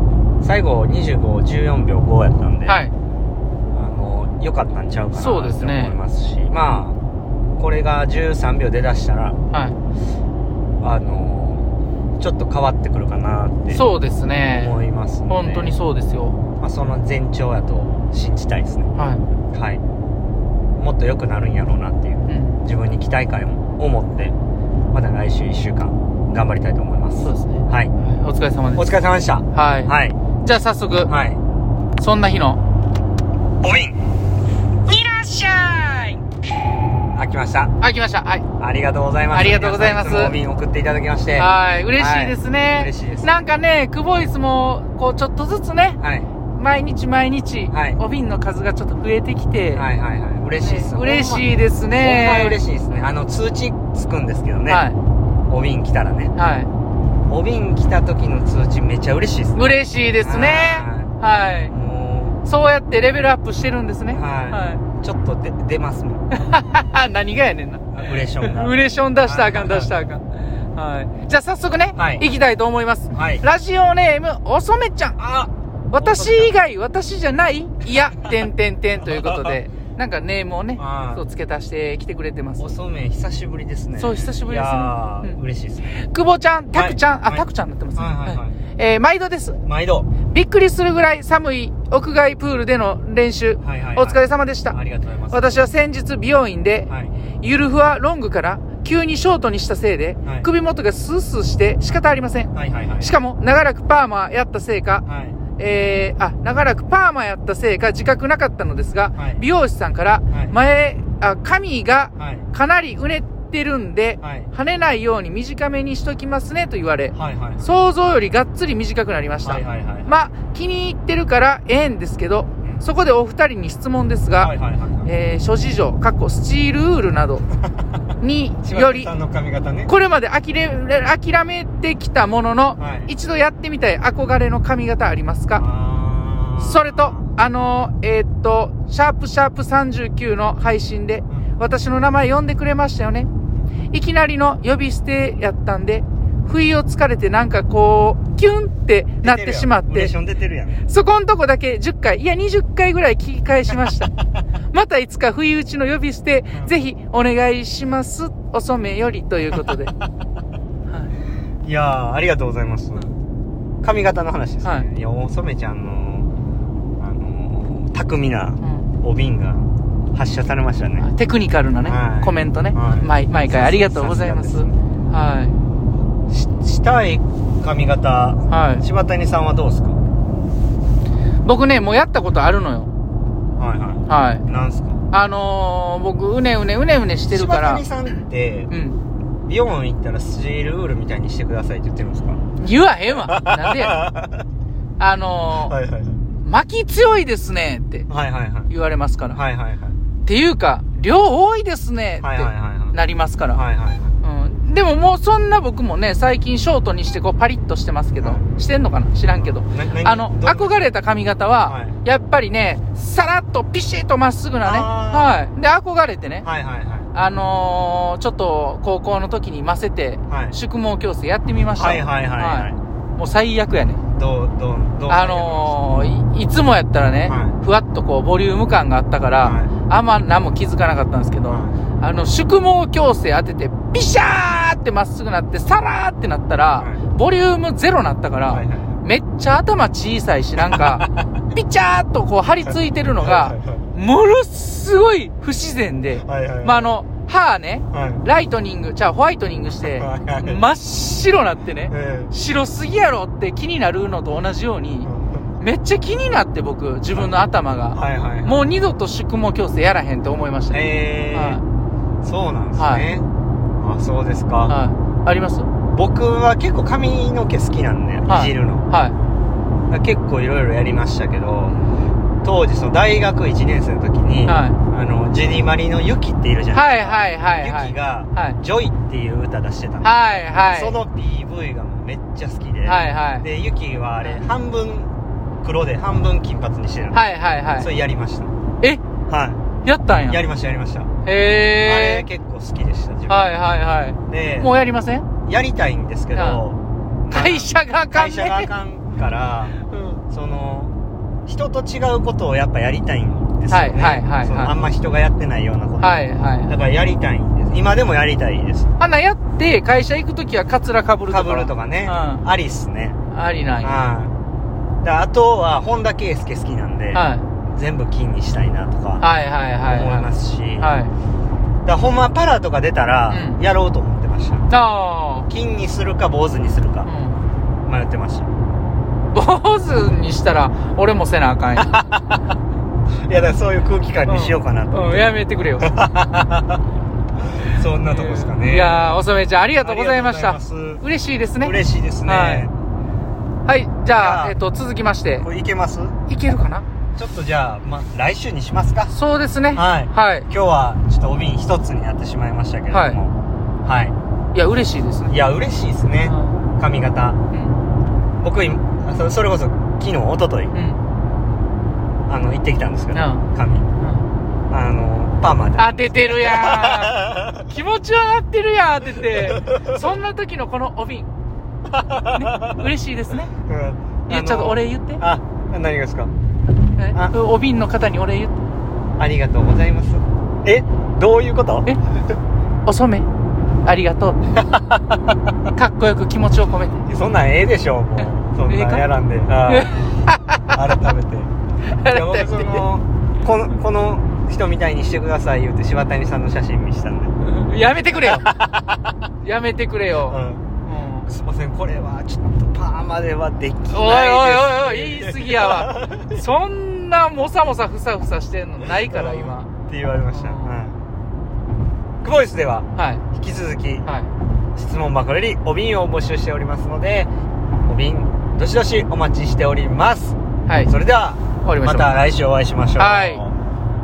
最後2514秒5やったんで、はい、あの良かったんちゃうかなとそう思ですねいますしまあこれが13秒出だしたらはあのちょっと変わってくるかなってそうですね。思いますので本当にそうですよ。まあ、その前兆やと信じたいですねははいもっと良くなるんやろうなっていうい。うん。自分に期待感を持ってまた来週1週間頑張りたいと思いますそうですね。はいはいお疲れ様です。お疲れ様でしたはい。はいじゃあ早速、はいそんな日の、おびんいらっしゃいあきましたあ、来ました。はい。ありがとうございますありがとうございます皆さんつもおびん送っていただきましてははい。嬉しいですね。嬉しいですなんかね、クボイスも、こう、ちょっとずつね、い毎日毎日、はいお瓶の数がちょっと増えてきて、はいはいはい嬉しいっすね嬉しいいですね。ほんまし嬉しいですねあの通知つくんですけどね、はおびん来たらねい。はおびん来た時の通知めっちゃ嬉しいですい。ね嬉しいですね。はい。もそうやってレベルアップしてるんですね。うはいちょっとで出ますも んはい。何がやねんな。うれしょんなうれしょん出したらあかん、出したらあかん。はい。じゃあ早速ね、はい行きたいと思います。はいラジオネーム、おそめちゃん。あ私以外、私じゃないいや、てんてんてんということ で、なんかネームをねは、いそう付け足して来てくれてますお。そうめん久しぶりですねそう久しぶりいですねやーうん嬉しいですね久保ちゃん、たくちゃん、はいあ、たくちゃんになってますね。はいはいはいえー毎度です。毎度びっくりするぐらい寒い屋外プールでの練習、はいはいはいお疲れ様でしたあ。りがとうございます私は先日美容院で、はいゆるふわロングから急にショートにしたせいで、はい首元がスースーして仕方ありません。はいはいはいしかも、長らくパーマやったせいか、はいえー、あ、長らくパーマやったせいか自覚なかったのですが、はい美容師さんからはい、前、あ、髪がはいかなりうねってるんで、はい跳ねないように短めにしときますねと言われ、はいはい想像よりがっつり短くなりました。はいはいはいまあ、気に入ってるからええんですけど、うんそこでお二人に質問ですが、はいはいはいはいえー諸事情、かっこスチールウール などに柴よ田りさ、んの髪型ねこれまで諦め諦めてきたものの、はい一度やってみたい憧れの髪型ありますかあーそれと、あのーえーっと、シャープシャープ39の配信で、うん私の名前呼んでくれましたよね。いきなりの呼び捨てやったんで、不意をつかれてなんかこう、キュンってなってしまっ出てるやんウレーシ、ョン出てるやんそこんとこだけ10回、いや20回ぐらい聞き返しま した。またいつか不意打ちの呼び捨て、うんぜひお願いします。遅めよりということ で。はいやーありがとうございます、髪型の話ですね、、はいやお染ちゃんのあのー巧みないうんお瓶が発射されましたねあテクニカルなね、はいコメントね、はい毎。毎回ありがとうございます。さすがではししたい髪型い。はい。柴谷さんはどうですかは僕ね、もうやったことあるのよ。いははい。いなんすかあのー、僕、うねうねうねうねしてるか柴ら谷。さんってうん。美容院行ったらスチールウールみたいにしてくださいって言ってるんですか言わへんわ。なんで や。はあのー、い はい巻き強いですねってはいはいはい言われますから。はいはいはいっていうか、量多いですねはいはいはいってなりますから。はいはいはいうん、でももうそんな僕もね、最近ショートにしてこうパリッとしてますけど、はしてんのかな知らんけど。な何あの、どんな憧れた髪型はは、いやっぱりね、さらっとピシッとまっすぐなね。あはい。で、憧れてね。はいはいはいあのー、ちょっと高校の時にませて、はい宿毛矯正やってみました。はいはいはいはいもう最悪やね。どうどうどうあのー、いいつもやったらね、はふわっとこうボリューム感があったから、はあんま何も気づかなかったんですけど、はあの、宿毛矯正当てて、ピシャーってまっすぐなって、さらーってなったら、はボリュームゼロなったから、はいはいめっちゃ頭小さいし、なん か、ピチャーっとこう張り付いてるのはがい、ものすごい不自然で、はいはいはいまあ、あの、歯ね、はいライトニング、じゃあホワイトニングして、はいはい真っ白なってね、え白すぎやろって気になるのと同じようえに、めっちゃ気になって僕、自分の頭が。はいはいはいもう二度と宿毛矯正やらへんって思いましたね。ええはそうなんですね、あそうですか、い。はい。ありますは僕は結構髪の毛好きなんで、はいい、じるのい。結構いろいろやりましたけど当時その大学1年生の時に、はいあのジュニマリのユキっているじゃなはいいはいはいはい。ユキがはい。ジョイっていう歌出してたの、はいはい。その PV がもうめっちゃ好きで、はいはい。でユキはあれはい半分黒で半分金髪にしてるの、はいはいはそい。れやりましたえはやったいんやや。りましたやりました、あれへえ。結構好きでした自分、はいはいはでい。もうやりませんやりたいんですけど、はまあ会社があかん会ね。社があかんからうんその人と違うことをやっぱやりたいんですよはねいはいはいはいそのあんま人がやってないようなこと、はいはい。だからやりたいんです今でもやりたいですあんなんやって、会社行くときはカツラかぶるとかか。ぶるとかね、うんありっすねありなんや。はいだあとは本田圭佑好きなんで、はい。全部金にしたいなとかはいはいはい思いはますし、い。はい。だからほんまパラとか出たらうんやろうと思ってました、あ金にするか坊主にするあ。うかん。迷ってました坊主にしたら俺もせなあか んやいやだからそういう空気感にしようかなと、うん、やめてくれよそんなとこですかねいやーおさめちゃんありあがとうございましたりがとうございま嬉しいですすね嬉しいですね、はいはいじゃあじゃあえっと続きましてこれいけますいけるかなちょっとじゃあ、ま、来週にしますかそうですねはいはい、今日はちょっとお瓶一つになってしまいましたけれどもはい、い、や嬉しいですねい、や嬉しいですね髪う型ん僕今そそれこそ昨日一昨日うんあの行ってきたんですけど、う髪うんあのパーマで 当ててるやん気持ちはなってるやんって言ってそんな時のこのお瓶、ね、嬉しいですねうんいやちょっとお俺礼言ってあ何がですかえあお瓶の方にお礼言ってありがとうございますえどういうこと えお染めありがとう かっこよく気持ちを込めてそんなんええでしょもうそんええなんかやらんで、 はい改めていや僕そのこのこの人みたいにしてください言うて柴谷さんの写真見したんで、やめてくれ よやめてくれよ、うんすいませんこれはちょっとパーマではできないですおいおいおいおい言い過ぎや わそんなもさもさふさふさしてんのないから今って言われました、うんはいクボイスでははい引き続きは質問箱よりお瓶を募集しておりますのでお瓶どしどしお待ちしておりますいはいそれでは終わりましまょうた来週お会いしましょう、はい